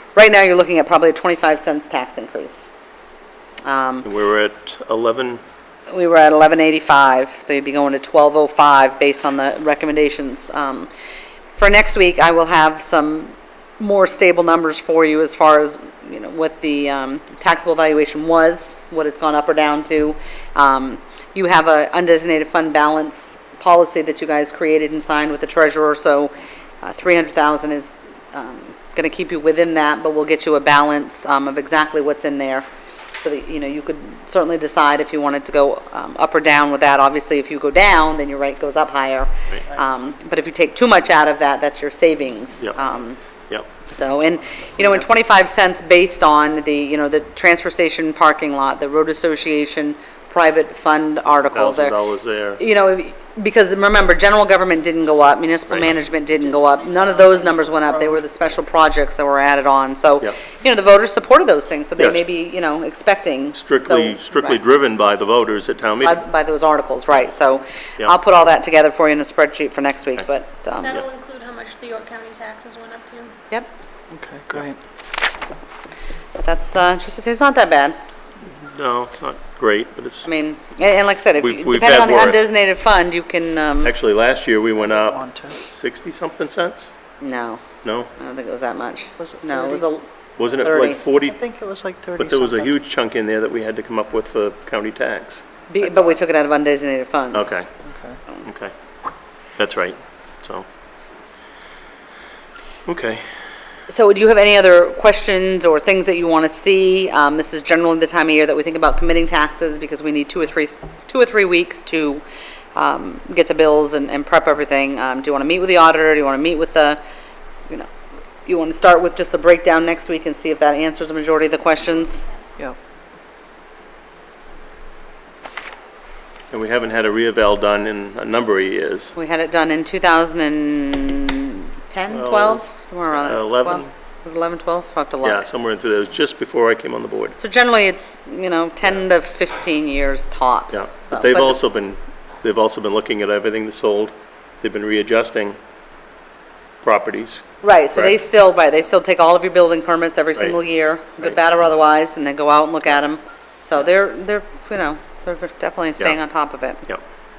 right now you're looking at probably a 25 cents tax increase. Um, We were at 11, We were at 1185, so you'd be going to 1205 based on the recommendations. Um, For next week, I will have some more stable numbers for you as far as, you know, what the um, taxable valuation was, what it's gone up or down to. Um, You have a undesignated fund balance policy that you guys created and signed with the treasurer, so uh, 300,000 is going to keep you within that, but we'll get you a balance um, of exactly what's in there so that, you know, you could certainly decide if you wanted to go um, up or down with that. Obviously, if you go down, then your rate goes up higher. Um, But if you take too much out of that, that's your savings. Yep. Um, yep, So, and, you know, in 25 cents based on the, you know, the transfer station parking lot, the road association private fund article. there- $1,000 there. you know, because remember, general government didn't go up, municipal Right. management didn't go up, none of those numbers went up, they were the special projects that were added on, so, Yep. you know, the voters supported those things, so they Yes. may be, you know, expecting. so- Strictly, strictly Right. driven by the voters at town By, meeting. by those articles, right, so Yep. I'll put all that together for you in a spreadsheet for next week, but, um, That'll include how much the York County taxes went up to. yep, Okay, great. that's, uh, just, it's not that bad. No, it's not great, but it's, I mean, and, and like I said, if, We've- you- we've depending on had the worse. undesignated fund, you can, um, actually, last year, we went Want up to? 60-something cents? no, No? I don't think it was that much. Was it No, it was a, Wasn't it 30. like 40? I think it was like 30 something. But there was a huge chunk in there that we had to come up with for county tax. be- but we took it out of undesignated funds. Okay, Okay. okay. That's right, so. Okay. So do you have any other questions or things that you want to see? Um, This is generally the time of year that we think about committing taxes because we need two or three, two or three weeks to um, get the bills and and prep everything. Um, Do you want to meet with the auditor? Do you want to meet with the, you know, you want to start with just the breakdown next week and see if that answers the majority of the questions? Yep. And we haven't had a reeval done in a number of years. We had it done in 2010, 12, somewhere around that. 11. 12? Was it 11, 12? I'll have to Uh, Yeah, look. somewhere in through those, just before I came on the board. So generally, it's, you know, 10 to 15 years tops. Yeah, so- but they've the- also been, they've also been looking at everything that's sold. They've been readjusting properties. Right, so they Correct. still, right, they still take all of your building permits every Right. single year, good, Right. bad, or otherwise, and they go out and look at them. So they're, they're, you know, they're definitely staying Yeah. on top of it. Yep,